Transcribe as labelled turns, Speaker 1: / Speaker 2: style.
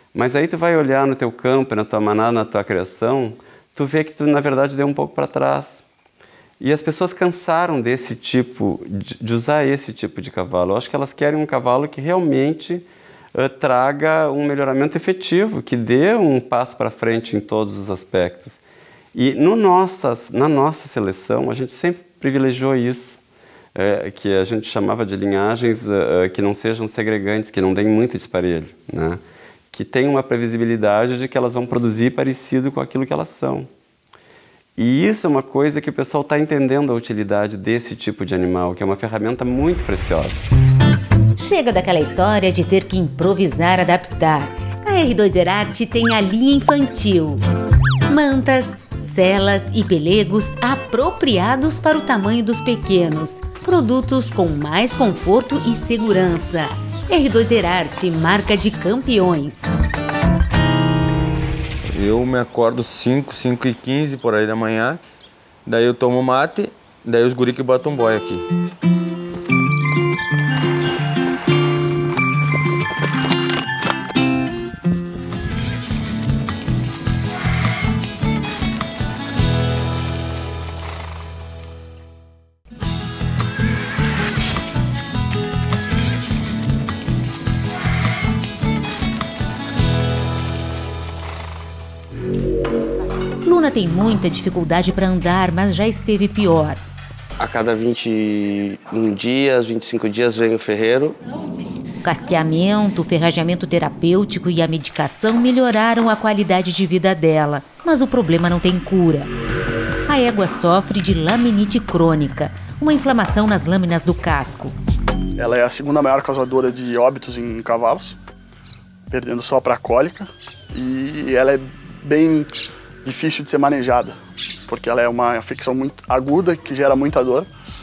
Speaker 1: mas aí tu vai olhar no teu campo, na tua manada, na tua criação, tu vê que tu na verdade deu um pouco para trás. E as pessoas cansaram desse tipo, de usar esse tipo de cavalo. Eu acho que elas querem um cavalo que realmente uh, traga um melhoramento efetivo, que dê um passo para frente em todos os aspectos. E no nossas, na nossa seleção, a gente sempre privilegiou isso. é, que a gente chamava de linhagens uh, que não sejam segregantes, que não deem muito disparelho, né? Que tenham uma previsibilidade de que elas vão produzir parecido com aquilo que elas são. E isso é uma coisa que o pessoal está entendendo a utilidade desse tipo de animal, que é uma ferramenta muito preciosa.
Speaker 2: Chega daquela história de ter que improvisar, adaptar. A R2 Erarte tem a linha infantil. Mantas, celas e pelegos apropriados para o tamanho dos pequenos. Produtos com mais conforto e segurança. R2 Erarte, marca de campeões.
Speaker 3: Eu me acordo 5, 5 e 15 por aí da manhã, daí eu tomo mate, daí os guri que botam boy aqui.
Speaker 2: Tem muita dificuldade para andar, mas já esteve pior.
Speaker 4: A cada 21 dias, 25 dias vem o ferreiro.
Speaker 2: O casqueamento, o ferrajamento terapêutico e a medicação melhoraram a qualidade de vida dela, mas o problema não tem cura. A égua sofre de laminite crônica, uma inflamação nas lâminas do casco.
Speaker 5: Ela é a segunda maior causadora de óbitos em cavalos, perdendo só para a cólica. E ela é bem difícil de ser manejada, porque ela é uma afecção muito aguda que gera muita dor.